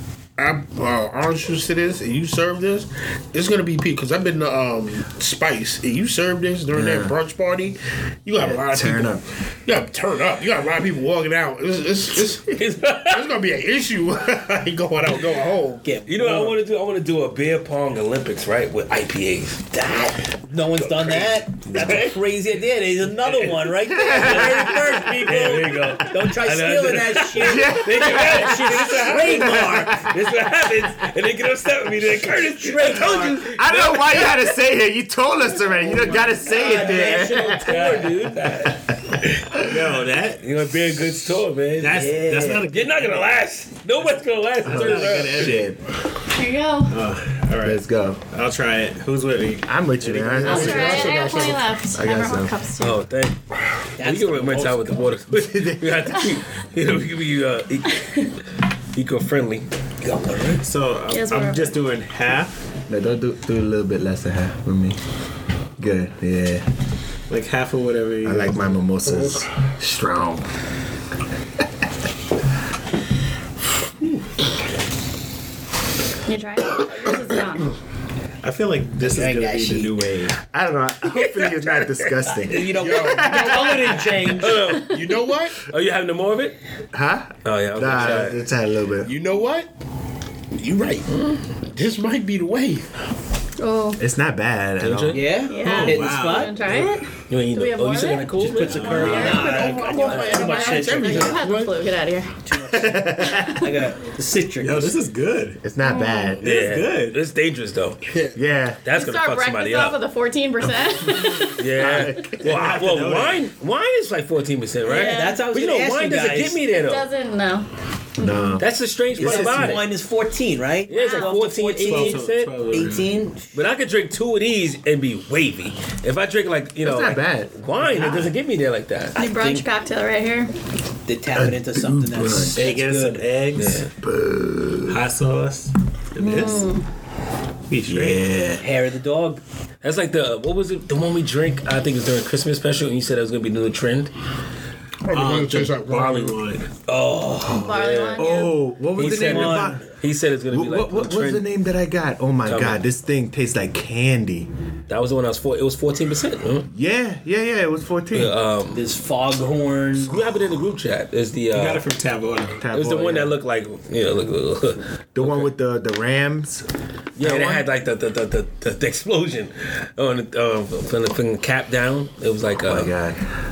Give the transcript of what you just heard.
uh, uh, orange juice to this and you serve this, it's gonna be peak. Cause I've been to um, Spice and you serve this during that brunch party, you have a lot of turn people. up. You got turn up. You got a lot of people walking out. It's it's, it's, it's gonna be an issue like going out going home. Get You know what I warm. want to do? I want to do a beer pong Olympics, right, with IPAs. No one's done that. That's a crazy idea. There's another one right there. Very first, people. there you go. Don't try I know. stealing that shit. They get That mad. shit's trademark. This what happens, and they get upset with me. They're like, Curtis, I told you. I don't know why you had to say it. You told us already. You don't gotta say it there. National tour, dude. Yo, that You're gonna be a good store, man. that's that's Yeah. not a You're good. not gonna last. Nobody's gonna last. in That's third not a good round. edit. Shit. Here you go. All right, Let's go. I'll try it. Who's with me? I'm with you, man. I'll I'm with you. try it. I got plenty left. I got got some. cups too. Oh, thank. That's you the can rinse most- out with the water. we have to keep, you know, we can be uh, eco friendly. So uh, I'm, Yes, I'm whatever. just doing half, No, don't do, do a little bit less than half with me. Good. Yeah. like half of whatever. You I like my mimosas strong. You try it? This is gone. I feel like this is Dang gonna that be the shit. new wave. I don't know. Hopefully it's not disgusting. You don't, Yo. you don't want it to Oh, change. You know what? Oh, Are you having no more of it? Huh? Oh yeah. I was gonna Nah, try it. it's had a little bit. You know what? You right. This might be the way. Oh, It's not bad at all. Ginger? Yeah? Yeah. Hit the Wow. you spot. want to try it? You ain't eat Do we no- have Oh, more you of still it? got a cool Puts a bit? curve on it. I'm off my antibiotics, No, you everything. have the flu. Get out of here. I got the citrus. Yo, this is good. It's not bad. Mm. Yeah. It's good. It's dangerous though. Yeah. That's You gonna start fuck somebody breakfast off up. with a 14%. Yeah. well, I, well, wine, wine is like fourteen percent, right? Yeah. That's how I was But you gonna know, ask wine you doesn't guys. get me there though. Doesn't know. No. That's the strange This part is about it. wine is 14, right? Yeah, it's like 14, 18 percent. 18. But I could drink two of these and be wavy. If I drink like you know, It's not like bad. wine, it doesn't get me there like that. New brunch cocktail right here. They're tapping into something that's, They that's get some good. eggs, hot sauce, and this. We straight. Yeah. Hair of the dog. That's like the what was it? The one we drink. I think it was during Christmas special, and you said that was gonna be the new trend. Um, Um, the barley wine. Barley wine. yeah. Oh, what was He the said, name of the on. pot? he said it's gonna be What, like what, what the was trend. the name that I got? Oh my Tell me. god, this thing tastes like candy. That was the one I was for. It was fourteen percent. Mm. Yeah, yeah, yeah. It was 14. Um, There's foghorn. who have it in the group chat? Is the Got uh, it from Taborna. it was the Tabor, one yeah. that looked like you know, look, look, the one with the the Rams. Oh Yeah, and it one? had like the the, the, the, the, the explosion on the, uh, from the, from the cap down. It was like Oh a, my god.